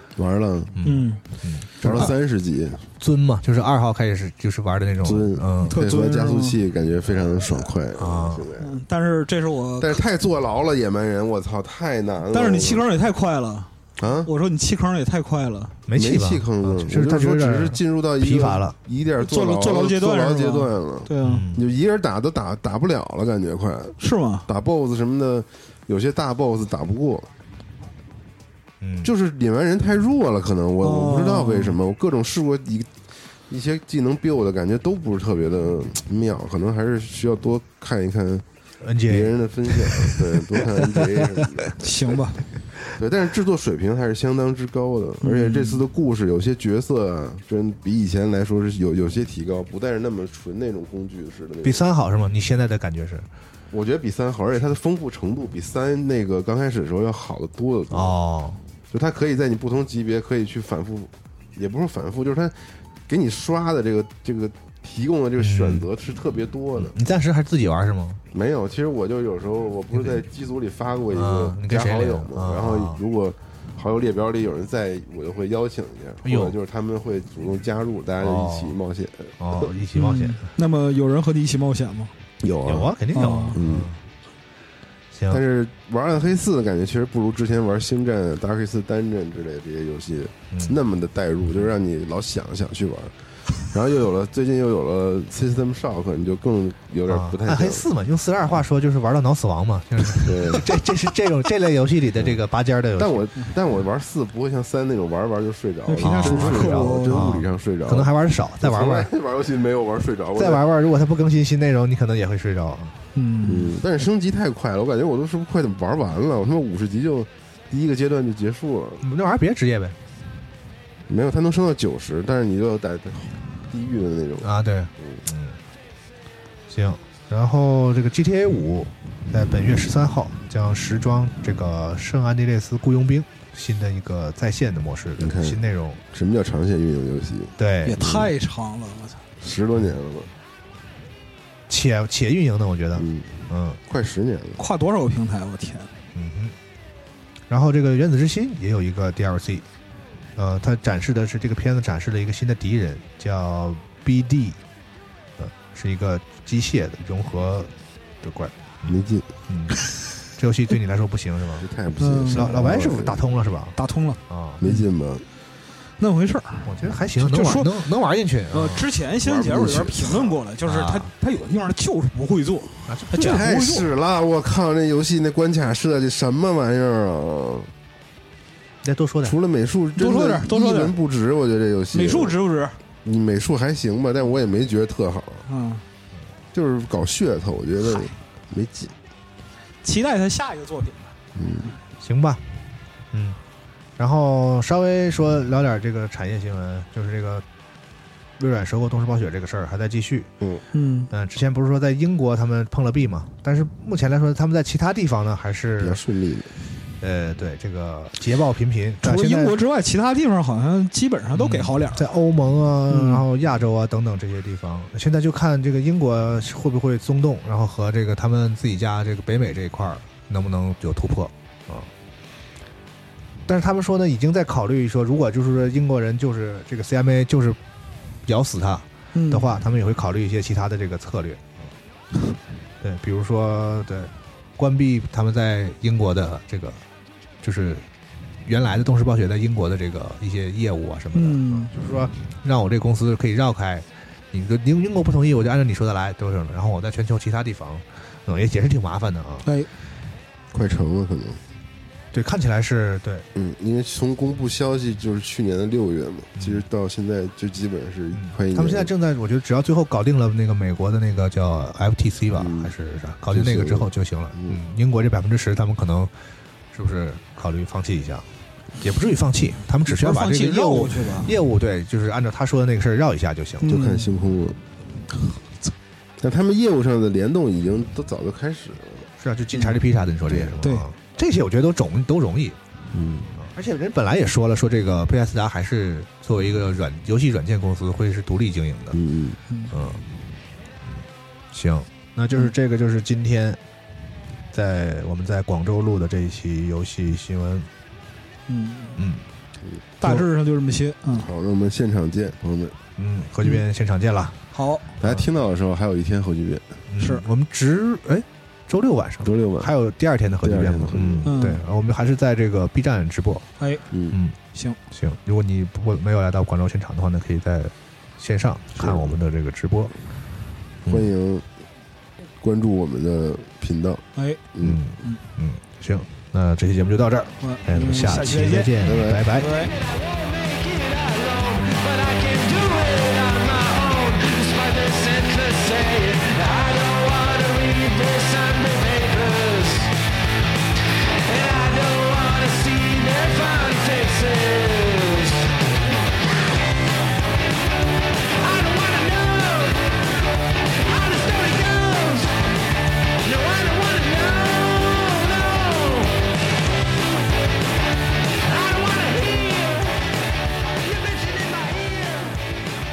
玩了嗯，玩就了是三十集，尊嘛，就是二号开始是就是玩的那种，尊嗯特配合尊加速是吗器，感觉非常的爽快啊现在嗯但是这是我，但是太坐牢了，野蛮人，我操，太难了。但是你弃坑也太快了。啊，我说你弃坑也太快了。没气气吧？坑了，啊我就是他说有只点是进入到一个疲乏了，一点坐牢坐牢阶段坐牢是吧阶段了。对啊，嗯你就一个人打都打打不了了，感觉快是吗？打 BOSS 什么的，有些大 BOSS 打不过，嗯，就是野蛮人太弱了，可能我哦我不知道为什么，我各种试过一一些技能 build 的感觉都不是特别的妙，可能还是需要多看一看别 NGA 人的 分享，对，多看 NBA 什么的，行吧，对，但是制作水平还是相当之高的，而且这次嗯的故事有些角色啊，真比以前来说是有有些提高，不再是那么纯那种工具式的那比种。三好是吗？你现在的感觉是？我觉得比三好，而且它的丰富程度比三那个刚开始的时候要好得多得多。哦，就它可以在你不同级别可以去反复，也不是反复，就是它给你刷的这个这个提嗯供的这个选择是特别多的。你暂时还是自己玩是吗？没有，其实我就有时候我不是在机组里发过一个啊你跟加谁好友聊嘛，啊然后如果好友列表里有人在，我就会邀请一下，哎呦或者就是他们会主动加入，大家就一起冒险。哦，一起冒险嗯。那么有人和你一起冒险吗？有有啊，肯定有啊。嗯，行但，是玩暗黑四的感觉其实不如之前玩星战、达克四单阵之类的这些游戏嗯那么的代入，就是让你老想想去玩。然后又有了最近又有了 System Shock，你就更有点不太暗想黑啊四嘛，用四十二话说就是玩到脑死亡嘛，就是对。这这是这种这类游戏里的这个拔尖儿的游戏，但我但我玩四不会像三那种玩玩就睡着了，那皮卡真丘睡着克了，我真物理上睡着了。啊可能还玩的少，再玩玩，从来玩游戏没有玩睡着过。再。玩玩。如果它不更新新内容，你可能也会睡着。嗯，嗯，但是升级太快了，我感觉我都是不是快玩完了？我他妈五十级就第一个阶段就结束了，那玩意儿别职业呗没有，它能升到九十，但是你就要打地狱的那种。啊，对，嗯，行。然后这个 GTA 五在本月十三号将时装这个圣安地列斯雇佣兵新的一个在线的模式你看新内容，什么叫长线运营游戏？对也，太长了，我操！十多年了吧？且且运营的，我觉得，嗯，嗯快十年了。跨多少个平台？我天！嗯哼。然后这个原子之心也有一个 DLC，呃，它展示的是这个片子展示了一个新的敌人，叫 BD，呃，是一个机械的融合的怪。没劲， 嗯，这游戏对你来说不行是吗 这？太不行了。嗯老老白是不是打通了是吧？打通了，啊，没劲吧？那么回事儿。我觉得还行，就能就说玩能能玩进去。呃啊，之前新闻节目里边评论过了，就是他啊他有的地方就是不会做，啊他对就啊是太不会做。屎了！我靠，那游戏那关卡设计什么玩意儿啊？再多说点。除了美术，多说点真的多说点一文不值。我觉得这游戏美术值不值？你美术还行吧，但我也没觉得特好，嗯，就是搞噱头，我觉得嗨没劲。期待他下一个作品吧。行吧，嗯，然后稍微说聊点这个产业新闻，就是这个微软收购动视暴雪这个事儿还在继续。嗯，嗯、之前不是说在英国他们碰了壁嘛，但是目前来说他们在其他地方呢还比是较顺利的，呃，对这个捷报频频，除了但现在英国之外，其他地方好像基本上都给好脸儿。在欧盟啊，嗯然后亚洲啊等等这些地方，现在就看这个英国会不会松动，然后和这个他们自己家这个北美这一块儿能不能有突破啊？但是他们说呢，已经在考虑说，如果就是说英国人就是这个 CMA 就是咬死他嗯的话，他们也会考虑一些其他的这个策略，对，比如说对关闭他们在英国的这个就是原来的动视暴雪在英国的这个一些业务啊什么的。嗯，就是说让我这公司可以绕开，你跟英英国不同意，我就按照你说的来，都是。然后我在全球其他地方，嗯，也也是挺麻烦的啊。哎，快成了可能。对，看起来是对，嗯，因为从公布消息就是去年的六月嘛，其实到现在就基本上是嗯快一年了。他们现在正在，我觉得只要最后搞定了那个美国的那个叫 FTC 吧，嗯还是啥，搞定那个之后就行了。嗯嗯，英国这百分之十，他们可能是不是考虑放弃一下？也不至于放弃，他们只需要把放这弃个业绕务过去吧。业务对，就是按照他说的那个事儿绕一下就行。就看嗯星空 了。但他们业务上的联动已经都早就开始了。是啊，就进 XGP 啥的，你说这些是吗？对啊，这些我觉得都容都容易。嗯，而且人本来也说了，说这个贝塞斯达还是作为一个软游戏软件公司，会是独立经营的。嗯嗯，行，那就是这个就是今天在我们在广州录的这一期游戏新闻。嗯，嗯大致上就这么些。嗯嗯，，好，那我们现场见，朋友们。嗯，核聚变现场见了。好，大家听到的时候还有一天后聚变，嗯是我们直哎周六晚上，周六晚。还有第二天的核聚变第二天的嘛核聚嗯变，嗯对，我们还是在这个 B 站直播。哎，嗯，嗯，行，行，如果你不没有来到广州现场的话呢，可以在线上看我们的这个直播。嗯欢迎关注我们的频道。哎，嗯，嗯嗯，行，那这期节目就到这儿，嗯哎，我们下期再见，拜拜拜拜拜。 I won't make it alone, but I can do it on my own. Despite the senseless saying, I don't wanna read the Sunday papers, and I don't wanna see their fun faces. I don't wanna know how the story goes. No, I don't wanna know. No. I don't wanna hear you bitching in my ear.